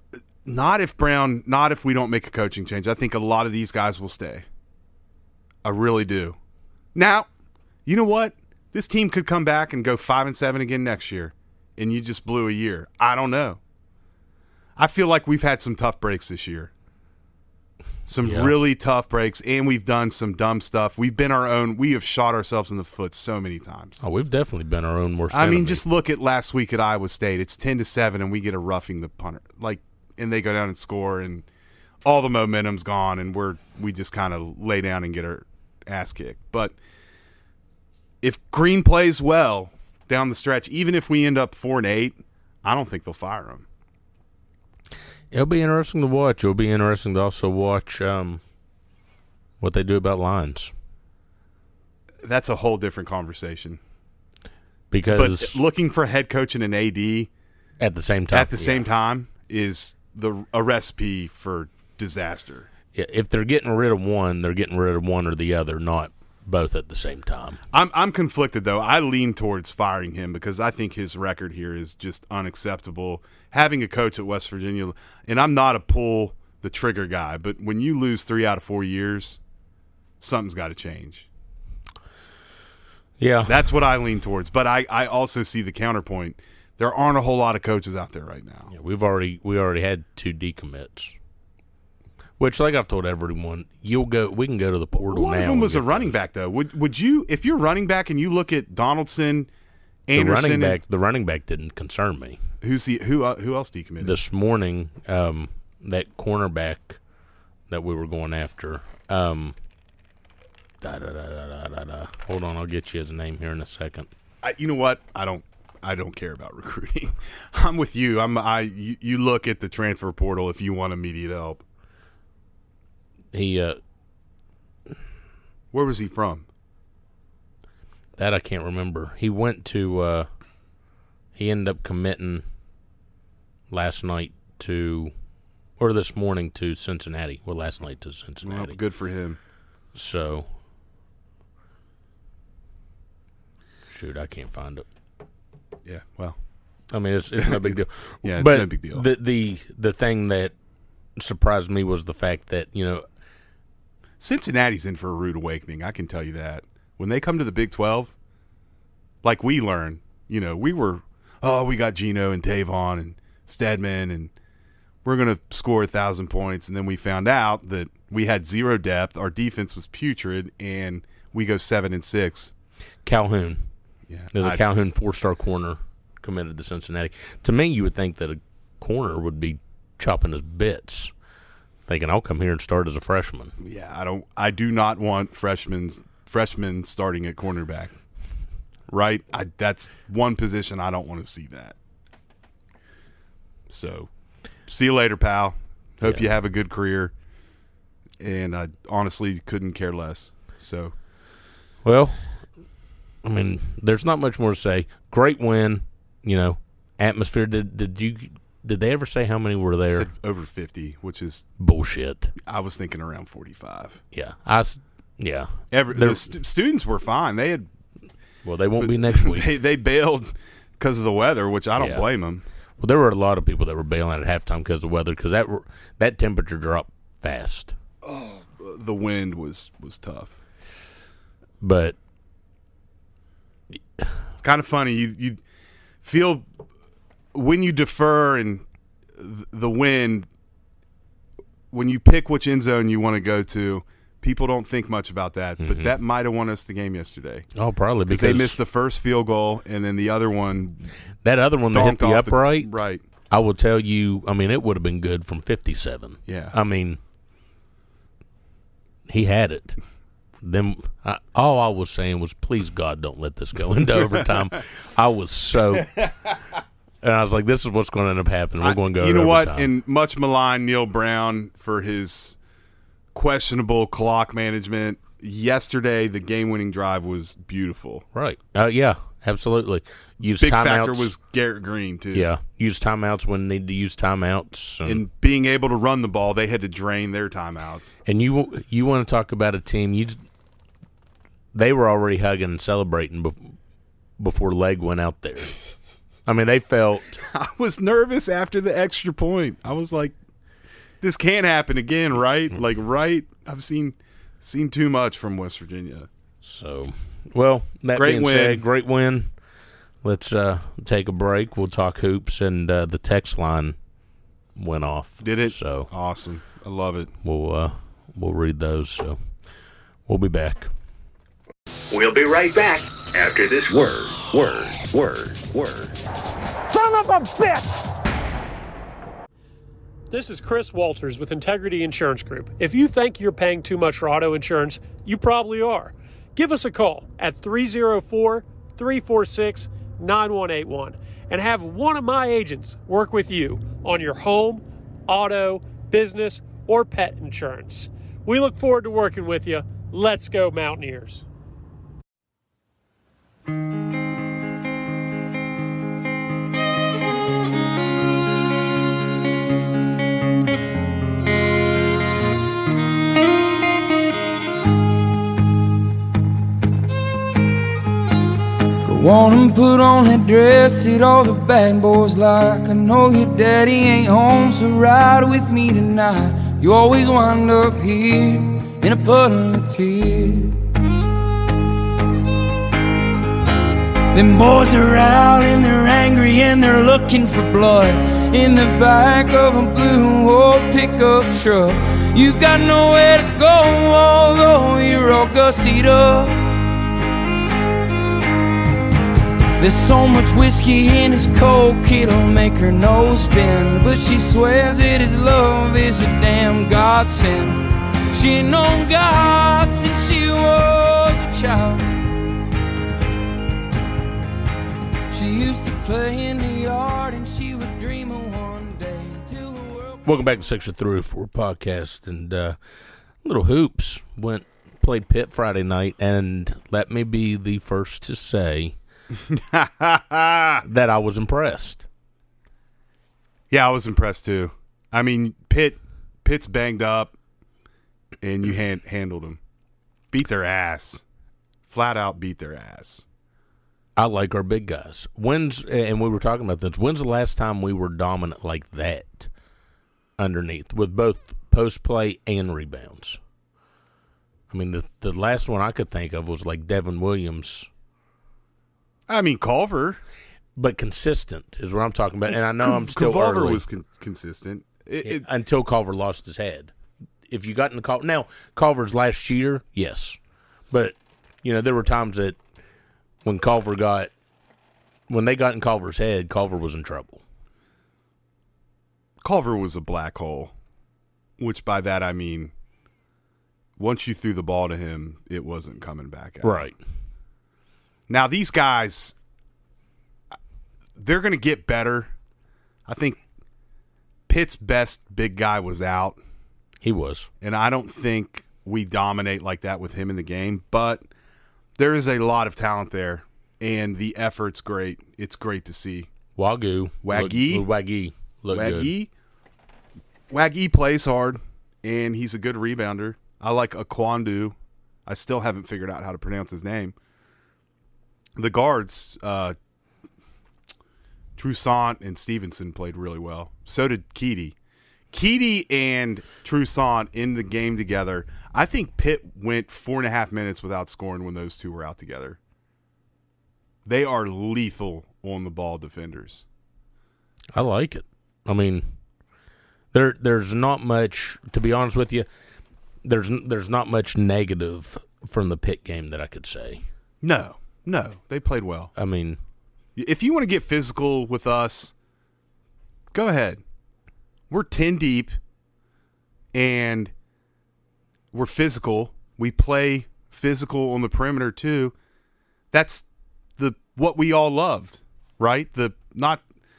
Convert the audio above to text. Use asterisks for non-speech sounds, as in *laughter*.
not if Brown, not if we don't make a coaching change. I think a lot of these guys will stay. I really do. Now, you know what? This team could come back and go five and seven again next year, and you just blew a year. I don't know. I feel like we've had some tough breaks this year. Some Yeah. really tough breaks, and we've done some dumb stuff. We've been our own. We have shot ourselves in the foot so many times. Oh, we've definitely been our own worst. I mean, enemy. just look at last week at Iowa State. It's ten to seven, and we get a roughing the punter, like, and they go down and score, and all the momentum's gone, and we're we just kind of lay down and get our ass kicked. But if Green plays well down the stretch, even if we end up four and eight, I don't think they'll fire him. it'll be interesting to watch. It'll be interesting to also watch um, what they do about lines That's a whole different conversation. But because looking for a head coach and an AD at the same time, at the same time is the a recipe for disaster. yeah, if they're getting rid of one, they're getting rid of one or the other, not both at the same time. I'm I'm conflicted though. I lean towards firing him because I think his record here is just unacceptable. Having a coach at West Virginia, and I'm not a pull the trigger guy, but when you lose three out of four years, something's got to change. Yeah, That's what I lean towards. But I I also see the counterpoint. There aren't a whole lot of coaches out there right now. Yeah, we've already we already had two decommits. Which, like I've told everyone, you'll go. We can go to the portal One now. of them and was a get running those. back though. Would would you if you're running back and you look at Donaldson, The Anderson, running and- back. The running back didn't concern me who's the who uh, who else decommitted? this morning. Um, that cornerback that we were going after. Um, da, da, da, da, da, da, da. Hold on, I'll get you his name here in a second. I, you know what? I don't. I don't care about *laughs* recruiting. I'm with you. I'm. I. You, you look at the transfer portal if you want immediate help. He uh, Where was he from? that I can't remember. He went to. Uh, he ended up committing last night to, or this morning to Cincinnati. Well, last night to Well, Cincinnati. good for him. So, shoot, I can't find it. Yeah. Well, I mean, it's, it's no big deal. *laughs* Yeah, it's but no big deal. The the the thing that surprised me was the fact that you know Cincinnati's in for a rude awakening. I can tell you that. When they come to the Big Twelve, like we learn, you know, we were. Oh, we got Gino and Tavon and Stedman, and we're gonna score a thousand points. And then we found out that we had zero depth. Our defense was putrid, and we go seven and six. Calhoun, Yeah. there's a I- Calhoun four star corner committed to Cincinnati. To me, you would think that a corner would be chopping his bits, thinking I'll come here and start as a freshman. Yeah, I don't. I do not want freshmen freshmen starting at cornerback. Right, I, that's one position I don't want to see that. So, see you later, pal. Hope Yeah. you have a good career. And I honestly couldn't care less. So, Well, I mean, there's not much more to say. Great win, you know. Atmosphere. Did did you did they ever say how many were I there? said over fifty, which is Bullshit. I was thinking around forty-five. Yeah, I. s- Yeah. Every There- the st- students were fine. They had Well, they *laughs* won't be next week. *laughs* they, they bailed because of the weather, which I don't Yeah. blame them. well, there were a lot of people that were bailing at halftime because of the weather, because that were- that temperature dropped fast. The wind was was tough. But It's kind of funny. You you feel when you defer and th- the wind when you pick which end zone you want to go to. People don't think much about that, but that might have won us the game yesterday oh, probably because Mm-hmm. because they missed the first field goal and then the other one that other one that hit donked the off the- upright. right. I will tell you. I mean, it would have been good from fifty-seven. Yeah. I mean, he had it. Then I, all I was saying was, please God, don't let this go into *laughs* overtime. I was so, and I was like, this is what's going to end up happening. We're I- going to go. You to know what? overtime. And much maligned Neil Brown for his questionable clock management. Yesterday, the game-winning drive was beautiful. right? Uh, yeah, absolutely. Use Big timeouts. factor was Garrett Green too. yeah, use timeouts when need to use timeouts. And, And being able to run the ball, they had to drain their timeouts. and you you want to talk about a team you they were already hugging and celebrating bef- before leg went out there. I mean, they felt *laughs* I was nervous after the extra point. I was like, this can't happen again, right? Like, right? I've seen seen too much from West Virginia. so. Well, that Great being win. said, great win. Let's uh, take a break. We'll talk hoops, and uh, the text line went off. Did it? So Awesome. I love *laughs* it. we'll uh, we'll read those. So we'll be back. We'll be right back after this word, word, word, word. This is Chris Walters with Integrity Insurance Group. If you think you're paying too much for auto insurance, you probably are. Give us a call at 304 346 9181 and have one of my agents work with you on your home, auto, business, or pet insurance. We look forward to working with you. Let's go, Mountaineers. Go on and put on that dress, hit all the bad boys like. I know your daddy ain't home, so ride with me tonight. You always wind up here in a puddle of tears. Them boys are out and they're angry and they're looking for blood in the back of a blue old pickup truck. You've got nowhere to go, although you're all gussied up. There's so much whiskey in his coke, it'll make her nose spin. But she swears it is love, is a damn godsend. She ain't known God since she was a child. She used to play in the yard and she would dream of one day till the world. Welcome back to Section Three or Four podcast, and uh, little hoops went played pit Friday night, and let me be the first to say that I was impressed. Yeah, I was impressed too. I mean, Pitt Pitt's banged up, and you hand, handled them. Beat their ass, flat out beat their ass. I like our big guys. When's and we were talking about this. When's the last time we were dominant like that underneath with both post play and rebounds? I mean, the the last one I could think of was like Devin Williams I mean, Culver. but consistent is what I'm talking about. And I know I'm still Culver early. was con- consistent. It, it, until Culver lost his head. If you got in the call now, Culver's last year, yes, but you know there were times that when Culver got when they got in Culver's head, Culver was in trouble. Culver was a black hole, which by that I mean, once you threw the ball to him, it wasn't coming back. Out. Now these guys, they're going to get better. I think Pitt's best big guy was out. he was. and I don't think we dominate like that with him in the game, but there is a lot of talent there and the effort's great. It's great to see. Wagyu, Waggy? look, Waggy, look good. Waggy Waggy plays hard and he's a good rebounder. I like Aquandu. I still haven't figured out how to pronounce his name. The guards, uh Troussant and Stevenson played really well. So did Keedy. Keedy and Troussant in the game together. I think Pitt went four and a half minutes without scoring when those two were out together. They are lethal on the ball defenders. I like it. I mean, there there's not much to be honest with you. There's n- there's not much negative from the pit game that I could say. No, no, they played well. I mean, If you want to get physical with us, go ahead. We're 10 deep and we're physical. We play physical on the perimeter too. That's the what we all loved, right? The not